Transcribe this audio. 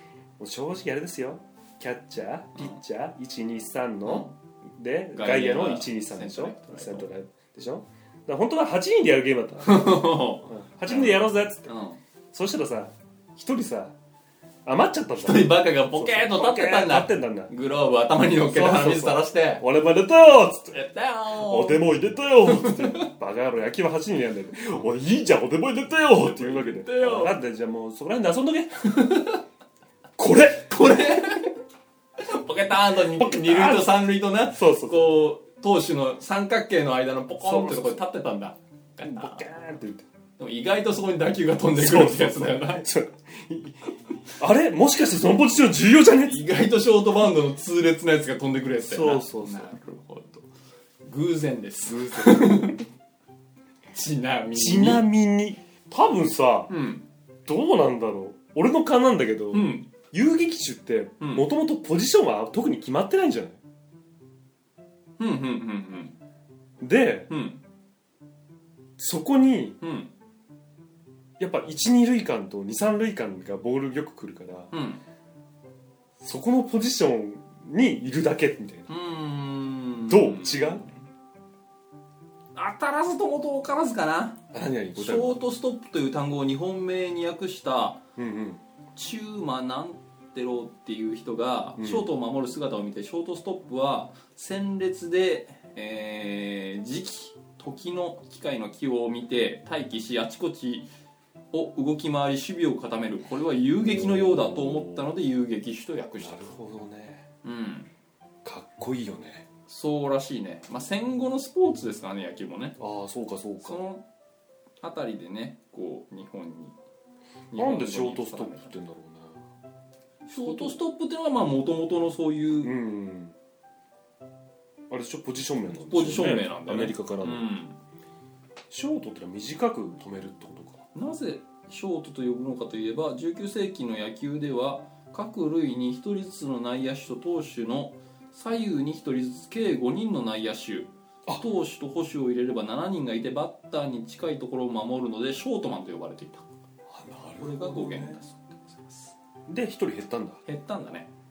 う正直あれですよキャッチャーピッチャー、123の、で外外野野はの123でしょセセンントトライでしょだから本当は8人でやるゲームだ ったの、8人でやろうぜっつってうんそしたらさ一人さ余っちゃったんだ一人バカがボケーっと立ってたんだ立ってんだグローブ頭に乗っけてそうそう鼻そう水垂らして俺も入れたよつって「やったよーお手も入れたよつってバカ野郎野球は8人でやんだよ俺いいじゃんお手も入れたよって言うわけで入れたよなんでじゃあもうそこら辺で遊んどけこれこれポケターンとにポケターン二塁と三塁となそうそうそうこう投手の三角形の間のポコンってとこに立ってたんだボッカーンって言ってでも意外とそこに打球が飛んでくるってやつだよなそうあれもしかしてそのポジション重要じゃね意外とショートバウンドの痛烈なやつが飛んでくるやつだよなそうそうそうなるほど偶然ですちなみにちなみに多分さうんどうなんだろう俺の勘なんだけど、うん遊撃手ってうんもともとポジションは特に決まってないんじゃないうんうんうんでうんうんそこにうんやっぱ12塁間と23塁間がボールよく来るからうんそこのポジションにいるだけみたいなうーんどう違う当たらずとも遠からずかなあ何々シ答えョはートストップという単語を日本名に訳したうんうん中馬なんてろうっていう人がうんショートを守る姿を見て、ショートストップは戦列で、えー時期時の機械の気を見て待機しあちこちを動き回り守備を固めるこれは遊撃のようだと思ったので遊撃手と訳したなるほどねうんかっこいいよねそうらしいね、まあ、戦後のスポーツですからね野球もねああそうかそうその辺りでねこう日本になんでショートストップって言うんだろショートストップっていうのはもともとのそういううねうんうんあれでしょポジション名なんでしょうねポジション名なんだよねアメリカからうのん、ショートってのは短く止めるってことかなぜショートと呼ぶのかといえば19世紀の野球では各類に1人ずつの内野手と投手の左右に1人ずつ計5人の内野手あ投手と捕手を入れれば7人がいてバッターに近いところを守るのでショートマンと呼ばれていたあなこれが語源だそうでございますで一人減ったんだ減ったんだね